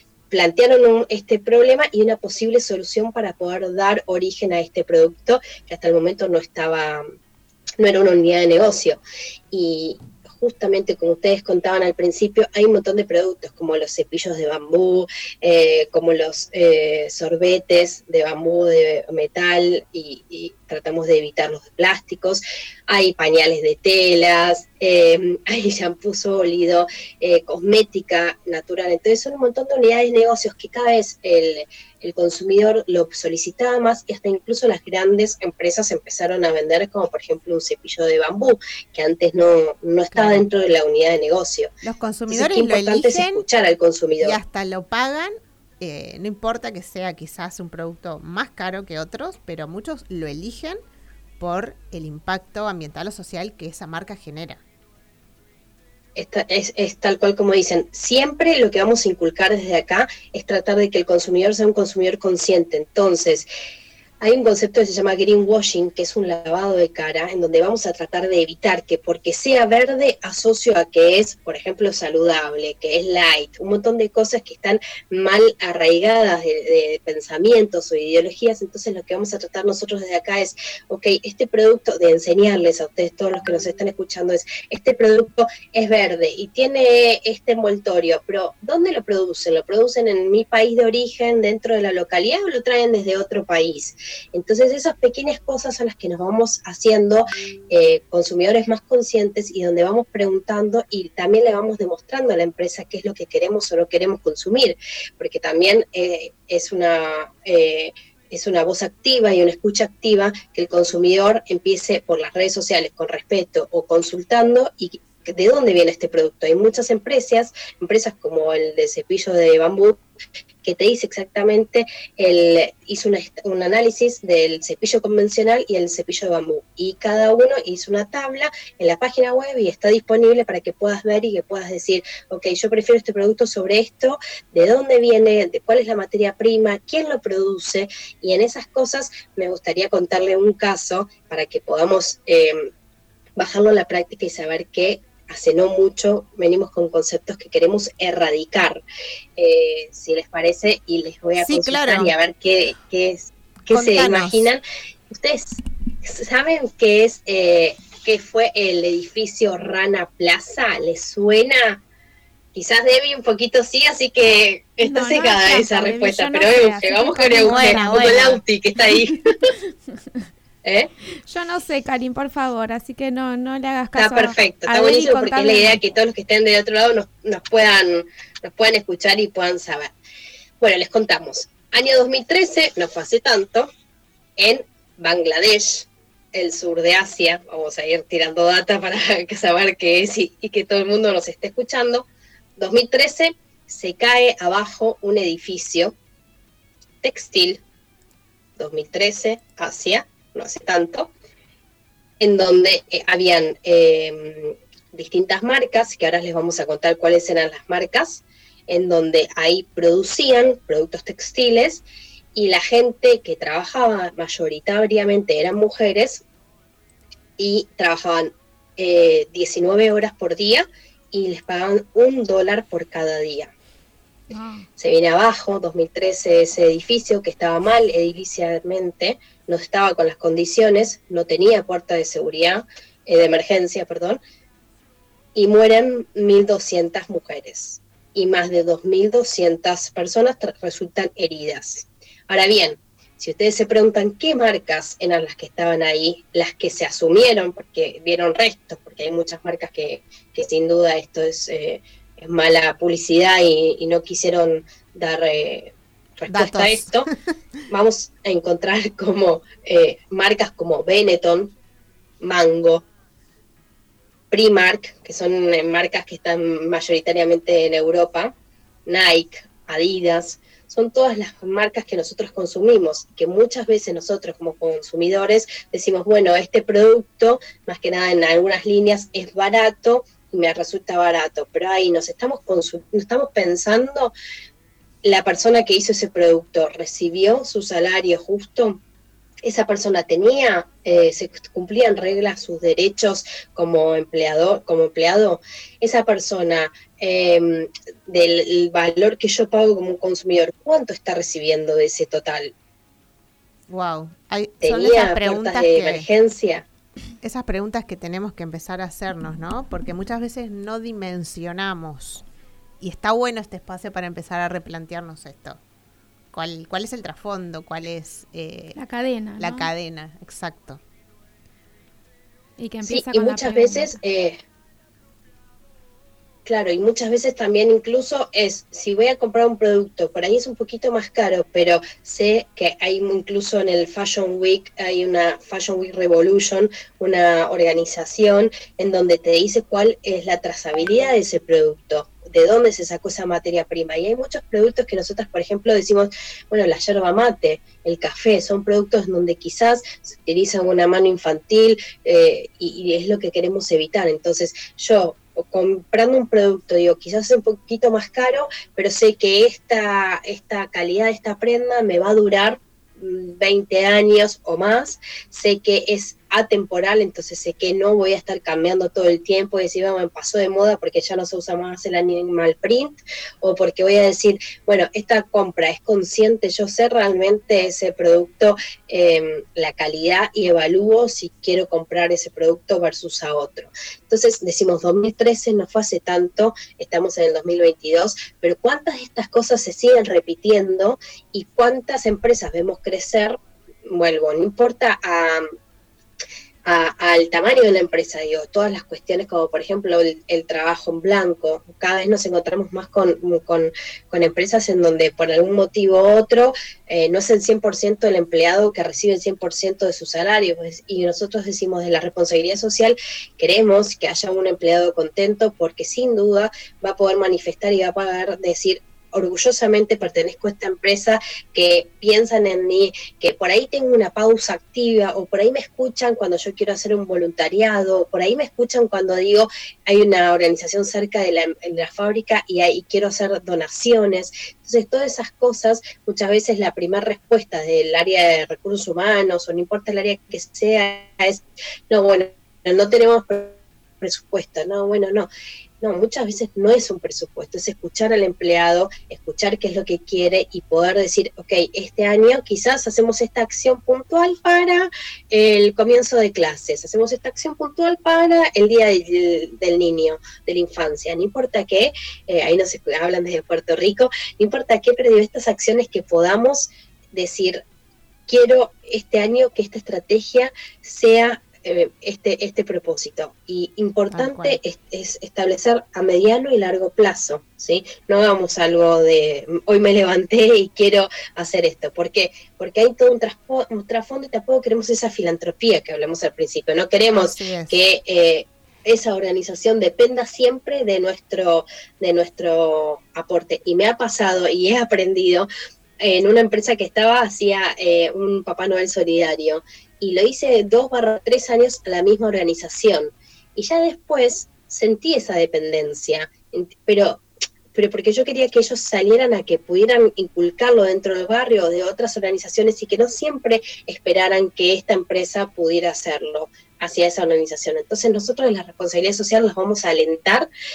plantearon este problema y una posible solución para poder dar origen a este producto que hasta el momento no estaba, no era una unidad de negocio. Y, justamente como ustedes contaban al principio, hay un montón de productos como los cepillos de bambú, eh, como los eh, sorbetes de bambú de metal y, tratamos de evitar los plásticos. Hay pañales de telas, eh, hay shampoo sólido, cosmética natural. Entonces son un montón de unidades de negocios que cada vez el el consumidor lo solicitaba más y hasta incluso las grandes empresas empezaron a vender como por ejemplo un cepillo de bambú que antes no, no estaba dentro de la unidad de negocio. Los consumidores lo eligen escuchar al consumidor. Y hasta lo pagan, eh, no importa que sea quizás un producto más caro que otros, pero muchos lo eligen por el impacto ambiental o social que esa marca genera es, es, tal cual como dicen, siempre lo que vamos a inculcar desde acá es tratar de que el consumidor sea un consumidor consciente. Entonces, hay un concepto que se llama greenwashing, que es un lavado de cara, en donde vamos a tratar de evitar que porque sea verde asocio a que es, por ejemplo, saludable, que es light, un montón de cosas que están mal arraigadas de, pensamientos o ideologías. Entonces lo que vamos a tratar nosotros desde acá es, ok, este producto, de enseñarles a ustedes, todos los que nos están escuchando, es, este producto es verde y tiene este envoltorio, pero ¿dónde lo producen? ¿Lo producen en mi país de origen, dentro de la localidad o lo traen desde otro país? Entonces esas pequeñas cosas son las que nos vamos haciendo eh, consumidores más conscientes y donde vamos preguntando y también le vamos demostrando a la empresa qué es lo que queremos o no queremos consumir, porque también eh, es una... Eh, es una voz activa y una escucha activa que el consumidor empiece por las redes sociales con respeto o consultando y de dónde viene este producto. Hay muchas empresas, empresas como el de cepillo de bambú, que te dice exactamente, el, hizo un análisis del cepillo convencional y el cepillo de bambú. Y cada uno hizo una tabla en la página web y está disponible para que puedas ver y que puedas decir, ok, yo prefiero este producto sobre esto, de dónde viene, de cuál es la materia prima, quién lo produce. Y en esas cosas me gustaría contarle un caso para que podamos... Eh, bajarlo a la práctica y saber qué hace no mucho venimos con conceptos que queremos erradicar, eh, si les parece, y les voy a consultar y a ver qué, qué, se imaginan. Ustedes saben qué es, eh, qué fue el edificio Rana Plaza, ¿les suena? Quizás Debbie un poquito sí, así que está secada esa respuesta, pero vamos con el Lauti que está ahí. ¿Eh? Yo no sé, Karim, por favor, así que no, no le hagas caso. Está perfecto, está buenísimo porque es la idea que todos los que estén del otro lado nos, nos, puedan, nos puedan escuchar y puedan saber. Bueno, les contamos. Año 2013, no fue hace tanto, en Bangladesh, el sur de Asia, vamos a ir tirando data para que saber qué es y, y que todo el mundo nos esté escuchando. 2013 se cae abajo un edificio textil, 2013, Asia, no hace tanto, en donde eh, habían em, distintas marcas, que ahora les vamos a contar cuáles eran las marcas, en donde ahí producían productos textiles y la gente que trabajaba mayoritariamente eran mujeres y trabajaban 19 eh, horas por día y les pagaban un dólar por cada día. Ah. Se viene abajo, 2013, ese edificio que estaba mal ediliciamente, no estaba con las condiciones, no tenía puerta de seguridad, eh, de emergencia, perdón, y mueren 1.200 mujeres y más de 2.200 personas resultan heridas. Ahora bien, si ustedes se preguntan qué marcas eran las que estaban ahí, las que se asumieron, porque vieron restos, porque hay muchas marcas que, sin duda esto es, eh, mala publicidad y, no quisieron dar eh, respuesta a esto, vamos a encontrar como eh, marcas como Benetton, Mango, Primark, que son eh, marcas que están mayoritariamente en Europa, Nike, Adidas, son todas las marcas que nosotros consumimos, que muchas veces nosotros como consumidores decimos, bueno, este producto, más que nada en algunas líneas, es barato y me resulta barato, pero ahí nos estamos, estamos pensando la persona que hizo ese producto recibió su salario justo, esa persona tenía, eh, se cumplían reglas sus derechos como empleador, como empleado, esa persona em, del valor que yo pago como un consumidor, ¿cuánto está recibiendo de ese total? Wow, Hay, tenía preguntas de emergencia. esas preguntas que tenemos que empezar a hacernos, ¿no? Porque muchas veces no dimensionamos. Y está bueno este espacio para empezar a replantearnos esto. ¿Cuál, cuál es el trasfondo? ¿Cuál es eh, la cadena? La cadena, exacto. Y que empieza sí, y muchas veces eh, Claro, y muchas veces también incluso es, si voy a comprar un producto, por ahí es un poquito más caro, pero sé que hay incluso en el Fashion Week, hay una Fashion Week Revolution, una organización en donde te dice cuál es la trazabilidad de ese producto, de dónde se sacó esa materia prima. Y hay muchos productos que nosotros, por ejemplo, decimos, bueno, la yerba mate, el café, son productos donde quizás se utiliza una mano infantil eh, y, es lo que queremos evitar. Entonces, yo comprando un producto, digo, quizás es un poquito más caro, pero sé que esta, esta calidad de esta prenda me va a durar 20 mm, años o más, sé que es atemporal, entonces sé que no voy a estar cambiando todo el tiempo y decir, me pasó de moda porque ya no se usa más el animal print, o porque voy a decir, bueno, esta compra es consciente, yo sé realmente ese producto, em, la calidad y evalúo si quiero comprar ese producto versus a otro. Entonces decimos, 2013 no fue hace tanto, estamos en el 2022, pero ¿cuántas de estas cosas se siguen repitiendo y cuántas empresas vemos crecer? Vuelvo, no importa a al tamaño de la empresa, todas las cuestiones como por ejemplo el, trabajo en blanco, cada vez nos encontramos más con, empresas en donde por algún motivo u otro eh, no es el 100% el empleado que recibe el 100% de su salario pues, y nosotros decimos de la responsabilidad social, queremos que haya un empleado contento porque sin duda va a poder manifestar y va a poder decir, orgullosamente pertenezco a esta empresa, que piensan en mí, que por ahí tengo una pausa activa o por ahí me escuchan cuando yo quiero hacer un voluntariado, por ahí me escuchan cuando digo hay una organización cerca de la, fábrica y, ahí quiero hacer donaciones. Entonces, todas esas cosas, muchas veces la primera respuesta del área de recursos humanos o no importa el área que sea, es, no, bueno, no tenemos presupuesto, no, bueno, no. No, muchas veces no es un presupuesto, es escuchar al empleado, escuchar qué es lo que quiere y poder decir, ok, este año quizás hacemos esta acción puntual para el comienzo de clases, hacemos esta acción puntual para el día del, niño, de la infancia, no importa qué, eh, ahí no se hablan desde Puerto Rico, no importa qué, pero estas acciones que podamos decir, quiero este año que esta estrategia sea eh, este, este propósito. Y importante es, establecer a mediano y largo plazo, ¿sí? No hagamos algo de hoy me levanté y quiero hacer esto. ¿Por qué? Porque hay todo un, trasfondo y tampoco queremos esa filantropía que hablamos al principio. No queremos que eh, esa organización dependa siempre de nuestro, de nuestro aporte. Y me ha pasado y he aprendido en una empresa que estaba, hacía eh, un Papá Noel solidario y lo hice dos barra tres años a la misma organización. Y ya después sentí esa dependencia, pero, pero porque yo quería que ellos salieran a que pudieran inculcarlo dentro del barrio de otras organizaciones y que no siempre esperaran que esta empresa pudiera hacerlo hacia esa organización. Entonces nosotros en la responsabilidad social nos vamos a alentar